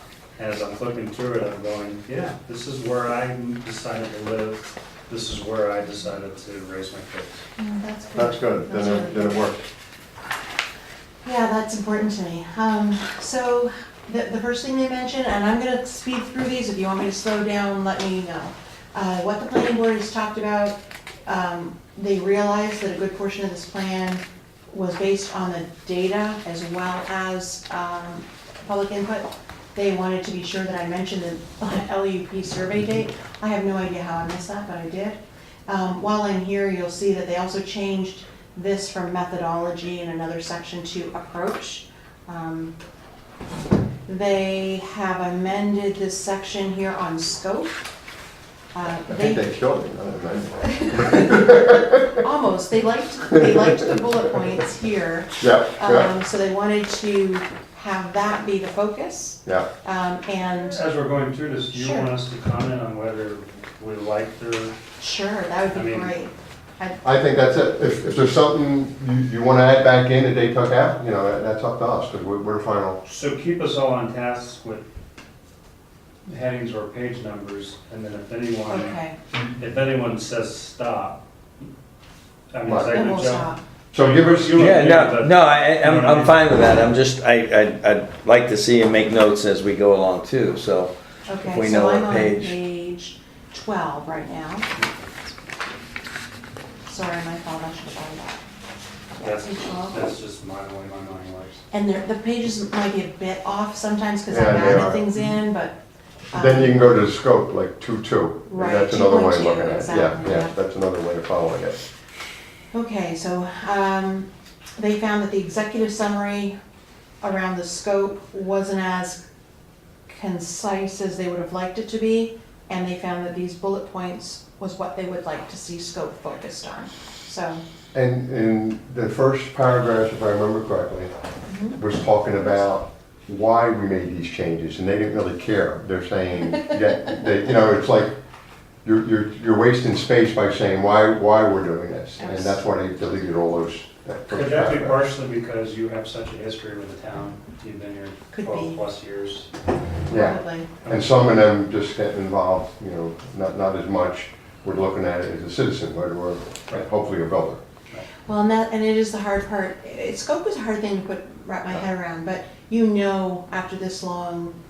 As I'm flipping through it, I'm going, yeah, this is where I decided to live. This is where I decided to raise my kids. Mm, That's That's good. good, then it, then it worked. Yeah, that's important to me. Um, so the, the first thing they mentioned, and I'm gonna speed through these, if you want me to slow down, let me know. Uh, what the planning board has talked about, um, they realized that a good portion of this plan was based on the data as well as, um, public input. They wanted to be sure that I mentioned the LUP survey date. I have no idea how I missed that, but I did. Um, while I'm here, you'll see that they also changed this from methodology in another section to approach. Um, They have amended this section here on scope. Uh, I think they killed it, I don't know. Almost, they liked, they liked the bullet points here, Yeah, yeah, um, so they wanted to have that be the focus, yeah. um, and As we're going through this, do you Sure. want us to comment on whether we like their sure, that would be I mean- great. I think that's it. If, if there's something you, you wanna add back in that they took out, you know, that- that's up to us, because we're, we're final. So keep us all on task with headings or page numbers, and then if anyone, Okay, if anyone says stop, I mean, Right. is that then gonna we'll jump? stop. So give us, You don't Yeah, agree no, with no, that? I, You know I'm, what I I'm mean? fine with that, I'm just, I, I, I'd like to see him make notes as we go along too, so. Okay, we so know what I'm on page. page twelve right now. Sorry, my fault, I should have done that. That's, Page 12. that's just my way my mind works. And there, the pages might be a bit off sometimes because Yeah, I've they added are. things in, but. um, then you can go to the scope, like two-two. and Right, That's another way of 2.2, looking at it. Yeah, exactly, yeah, yeah. that's another way of following it. Okay, so, um, they found that the executive summary around the scope wasn't as concise as they would have liked it to be, and they found that these bullet points was what they would like to see scope focused on, so. And in the first paragraph, if I remember correctly, mhm. was talking about why we made these changes, and they didn't really care. They're saying, that they, you know, it's like, you're, you're, you're wasting space by saying why, why we're doing this. And that's why they deleted all those. that first Could that be paragraph. partially because you have such a history with the town? You've been here Could be. twelve plus years. Yeah, Probably. and some of them just get involved, you know, not, not as much. We're looking at it as a citizen, but we're hopefully a builder. Well, and that, and it is the hard part, it, scope is a hard thing to put, wrap my head around, but you know after this long,